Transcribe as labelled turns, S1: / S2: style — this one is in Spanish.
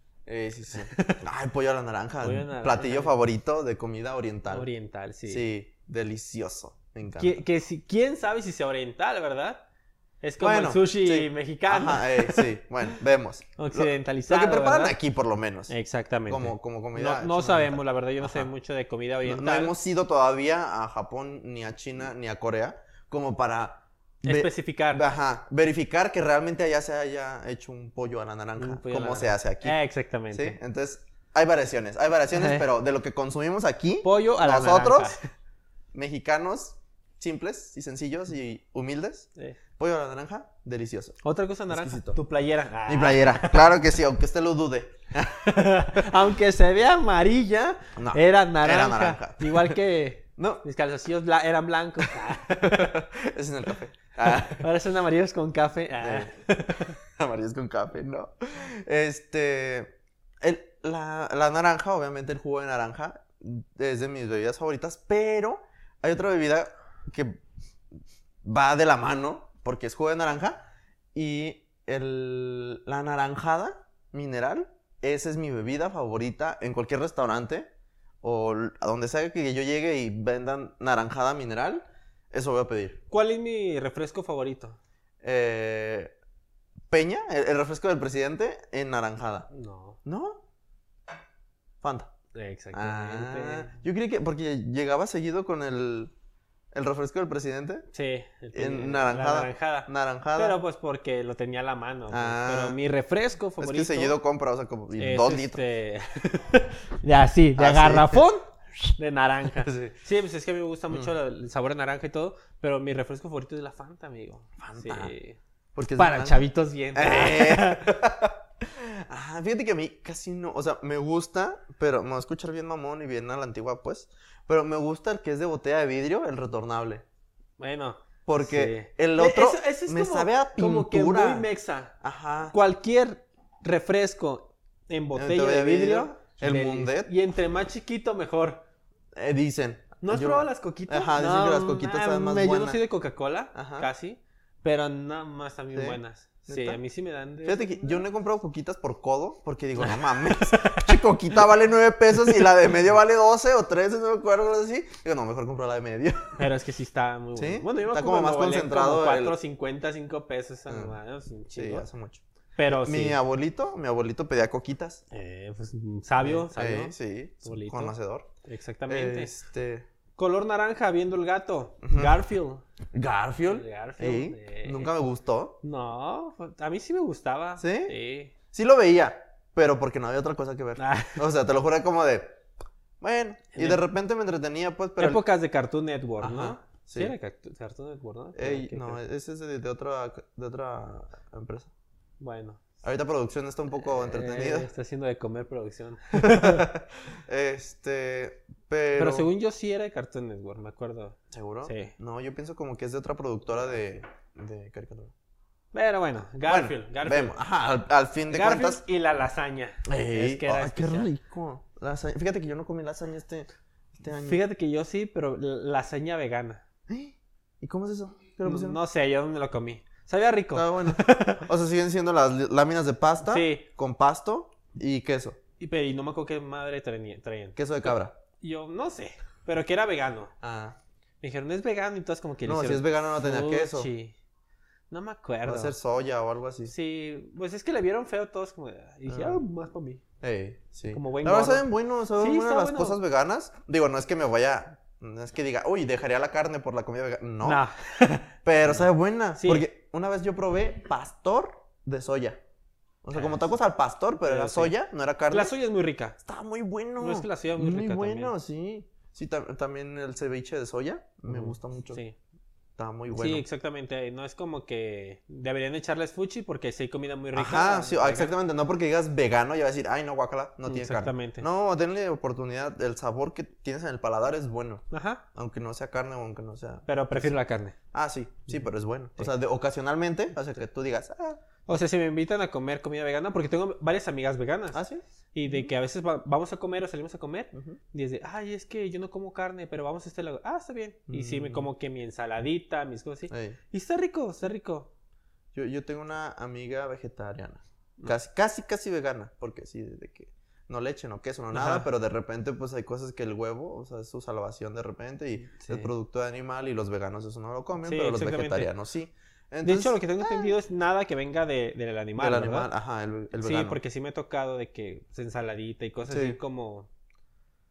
S1: Eh, eh, sí, sí. Ay, pollo a la naranja.
S2: Pollo a la naranja.
S1: Platillo favorito de comida oriental.
S2: Oriental, sí.
S1: sí. delicioso. Me encanta.
S2: Que, que si, ¿Quién sabe si sea oriental, verdad? Es como
S1: Bueno,
S2: el sushi
S1: sí.
S2: mexicano.
S1: Ajá, eh, sí, bueno, vemos. Lo- Lo,
S2: Occidentalizado.
S1: que preparan
S2: ¿verdad?
S1: aquí, por lo menos.
S2: Exactamente.
S1: Como, como comida.
S2: No, no
S1: china
S2: sabemos,
S1: oriental.
S2: la verdad, yo no sé
S1: Ajá.
S2: mucho de comida
S1: No-
S2: oriental.
S1: No, hemos ido todavía a Japón, ni a China, ni a Corea, como para ve-
S2: especificar.
S1: ajá, verificar que realmente allá se haya hecho un pollo a la naranja,
S2: Un pollo a la
S1: como se
S2: naranja.
S1: hace aquí.
S2: Eh,
S1: ¿sí?
S2: exactamente.
S1: Entonces, hay variaciones, hay variaciones,
S2: Ajá.
S1: pero de lo que consumimos aquí,
S2: Pollo a la
S1: nosotros,
S2: naranja.
S1: mexicanos, simples y sencillos y humildes,
S2: Eh,
S1: pollo a la naranja, delicioso.
S2: Otra cosa naranja.
S1: Exquisito.
S2: Tu playera. Ah.
S1: Mi playera, claro que sí, aunque usted lo dude.
S2: Aunque se vea amarilla,
S1: No,
S2: era, naranja.
S1: Ah, naranja.
S2: Igual que
S1: No,
S2: mis calzoncillos bla- eran blancos. Ah,
S1: es en el café. Ah.
S2: Ahora son amarillos con café. Ah,
S1: Eh, Amarillos con café, no. Este. el- la, la naranja, obviamente, el jugo de naranja es de mis bebidas favoritas, pero hay otra bebida que va de la mano porque es jugo de naranja y el, la naranjada mineral, esa es mi bebida favorita en cualquier restaurante o l- a donde sea que yo llegue y vendan naranjada mineral, eso voy a pedir.
S2: ¿Cuál es mi refresco favorito?
S1: Eh, Peña, el, el refresco del presidente, en naranjada.
S2: No.
S1: ¿No? Fanta.
S2: Exactamente.
S1: Ah, yo creí que. Porque llegaba seguido con el. El refresco del presidente.
S2: Sí. el-
S1: En
S2: el-
S1: naranjada.
S2: La naranjada.
S1: Naranjada.
S2: Pero pues porque lo tenía a la mano. pues.
S1: Ah.
S2: Pero mi refresco
S1: es
S2: favorito.
S1: que seguido compra, o sea, como y
S2: es,
S1: dos litros.
S2: este, de así, de
S1: Ah, sí.
S2: garrafón de naranja.
S1: Sí. Mm.
S2: Sí, pues es que a mí me gusta mucho la- el sabor de naranja y todo, pero mi refresco favorito es la Fanta, amigo.
S1: Fanta.
S2: Sí.
S1: Porque es
S2: Para
S1: naranja.
S2: chavitos bien.
S1: Eh. Ah, fíjate que a mí casi no, o sea, me gusta, pero me va a escuchar bien mamón y bien a la antigua, pues, pero me gusta el que es de botella de vidrio, el retornable.
S2: Bueno.
S1: Porque
S2: sí.
S1: el otro
S2: Eso- eso es
S1: me
S2: como-
S1: sabe a pintura.
S2: Como que muy mexa.
S1: Ajá.
S2: Cualquier refresco en botella de vidrio.
S1: el
S2: le-
S1: Mundet.
S2: Y entre más chiquito, mejor.
S1: Eh, dicen.
S2: ¿No has
S1: Yo-
S2: probado las coquitas? Ah,
S1: Ajá, dicen que las coquitas saben más
S2: me- Yo no
S1: buena.
S2: soy de Coca-Cola,
S1: Ajá.
S2: casi, pero nada más también
S1: Sí.
S2: buenas. Sí,
S1: ¿Neta?
S2: a mí sí me dan de...
S1: Fíjate que yo no he comprado coquitas por codo porque digo, no mames, pinche coquita vale 9 pesos y la de medio vale 12 o 13, no me acuerdo, algo así. Digo, no, mejor compro la de medio.
S2: Pero es que sí está muy
S1: ¿Sí?
S2: bueno. Bueno, yo me
S1: Está
S2: acuerdo
S1: como
S2: cuando
S1: más
S2: valían
S1: concentrado
S2: Como
S1: el-
S2: 4.50, 5 pesos esa
S1: Ah.
S2: mamada, es un
S1: Sí,
S2: chingo.
S1: hace mucho.
S2: Pero
S1: Mi
S2: Pues sí.
S1: abuelito, mi abuelito pedía coquitas.
S2: Eh, pues, sabio,
S1: Eh,
S2: sabio.
S1: eh, sí,
S2: Abuelito.
S1: conocedor.
S2: Exactamente.
S1: Este,
S2: Color naranja viendo el gato.
S1: Ujú.
S2: Garfield.
S1: Garfield.
S2: Garfield,
S1: Ey,
S2: eh.
S1: Nunca me gustó.
S2: No, fue- a mí sí me gustaba.
S1: ¿Sí?
S2: Sí.
S1: Sí lo veía, pero porque no había otra cosa que ver.
S2: Ah,
S1: O sea, te lo juro era como de... Bueno, y
S2: En
S1: de
S2: ep-
S1: repente me entretenía, pues, pero... el-
S2: Épocas de Cartoon Network, ¿no?
S1: Ajá,
S2: Sí.
S1: sí.
S2: era Cartu- Cartoon Network, ¿no?
S1: Ey,
S2: Ok,
S1: no,
S2: creo.
S1: ese es de, de otra, de otra empresa.
S2: Bueno.
S1: Ahorita producción está un poco
S2: Eh,
S1: entretenida.
S2: está haciendo de comer producción.
S1: este, pero...
S2: Pero según yo sí era de Cartoon Network, me acuerdo.
S1: ¿Seguro?
S2: Sí.
S1: No, yo pienso como que es de otra productora de, de caricatura.
S2: Pero bueno, Garfield.
S1: Bueno,
S2: Garfield.
S1: vemos. Ajá, al, al fin de
S2: Garfield
S1: cuentas...
S2: y la lasaña.
S1: Ey,
S2: Es que era
S1: ay, qué
S2: especial.
S1: rico. Lasaña. Fíjate que yo no comí lasaña este, este año.
S2: Fíjate que yo sí, pero la- lasaña vegana.
S1: ¿Y cómo es eso? ¿Qué le pusieron?
S2: No sé, yo no me lo comí. Sabía rico.
S1: Está Ah, bueno. O sea, siguen siendo las li- láminas de pasta
S2: Sí.
S1: con pasto y queso.
S2: Y, pero, y no me acuerdo qué madre traen- traían.
S1: Queso de cabra.
S2: Yo no sé, pero que era vegano.
S1: Ah.
S2: Me dijeron, es vegano y todas como que le
S1: No, si
S2: hicieron
S1: es vegano no tenía queso.
S2: fuchi. No me
S1: Va
S2: acuerdo.
S1: a ser soya o algo así.
S2: Sí, pues es que le vieron feo todos como... Y dije,
S1: Ah.
S2: ah, más para mí.
S1: Ey, sí.
S2: Como buen
S1: La verdad
S2: gordo.
S1: saben bueno, saben
S2: Sí,
S1: buenas
S2: está
S1: las
S2: bueno.
S1: cosas veganas. Digo, no es que me vaya, no es que diga, uy, dejaría la carne por la comida vegana. No,
S2: No.
S1: pero sabe buena.
S2: Sí.
S1: Porque una vez yo probé pastor de soya. O sea,
S2: Ah,
S1: como
S2: sí.
S1: tacos al pastor, pero
S2: Pero
S1: era
S2: sí.
S1: soya, no era carne.
S2: La soya es muy rica.
S1: Estaba muy bueno.
S2: No es que la soya es muy rica
S1: bueno, sí. Sí, tam- también el ceviche de soya me
S2: Ujú.
S1: gusta mucho.
S2: Sí.
S1: Está muy bueno.
S2: sí, exactamente. No es como que deberían echarles fuchi porque sí hay comida muy rica.
S1: Ajá, sí,
S2: vegana.
S1: exactamente. No porque digas vegano, ya vas a decir, ay, no, guacala, no tiene carne.
S2: Exactamente.
S1: No, denle oportunidad. El sabor que tienes en el paladar es bueno.
S2: Ajá.
S1: Aunque no sea carne o aunque no sea.
S2: Pero prefiero la carne.
S1: Ah, sí, sí, pero es bueno. O
S2: Sí.
S1: sea, de- ocasionalmente hace que tú digas, ah,
S2: O sea, si me invitan a comer comida vegana, porque tengo varias amigas veganas.
S1: ah, sí.
S2: Y de que a veces va- vamos a comer o salimos a comer.
S1: Ujú.
S2: Y es de, ay, es que yo no como carne, pero vamos a este lado. Ah, está bien. Y sí, me
S1: Mm.
S2: como que mi ensaladita, mis cosas así.
S1: Ey,
S2: Y está rico, está rico.
S1: Yo, yo tengo una amiga vegetariana.
S2: Ah.
S1: Casi, casi, casi vegana. Porque sí, desde que no leche, no queso, no nada.
S2: Ajá.
S1: Pero de repente, pues hay cosas que el huevo, o sea, es su salvación de repente. Y
S2: Sí.
S1: es producto de animal. Y los veganos eso no lo comen,
S2: Sí,
S1: pero los
S2: exactamente.
S1: vegetarianos sí.
S2: de hecho,
S1: Entonces, ah.
S2: lo que tengo entendido es nada que venga de- del animal.
S1: del
S2: ¿verdad?
S1: animal, ajá, el, el
S2: Sí,
S1: vegano.
S2: porque sí me ha tocado de que pues, ensaladita y cosas
S1: Sí.
S2: así como.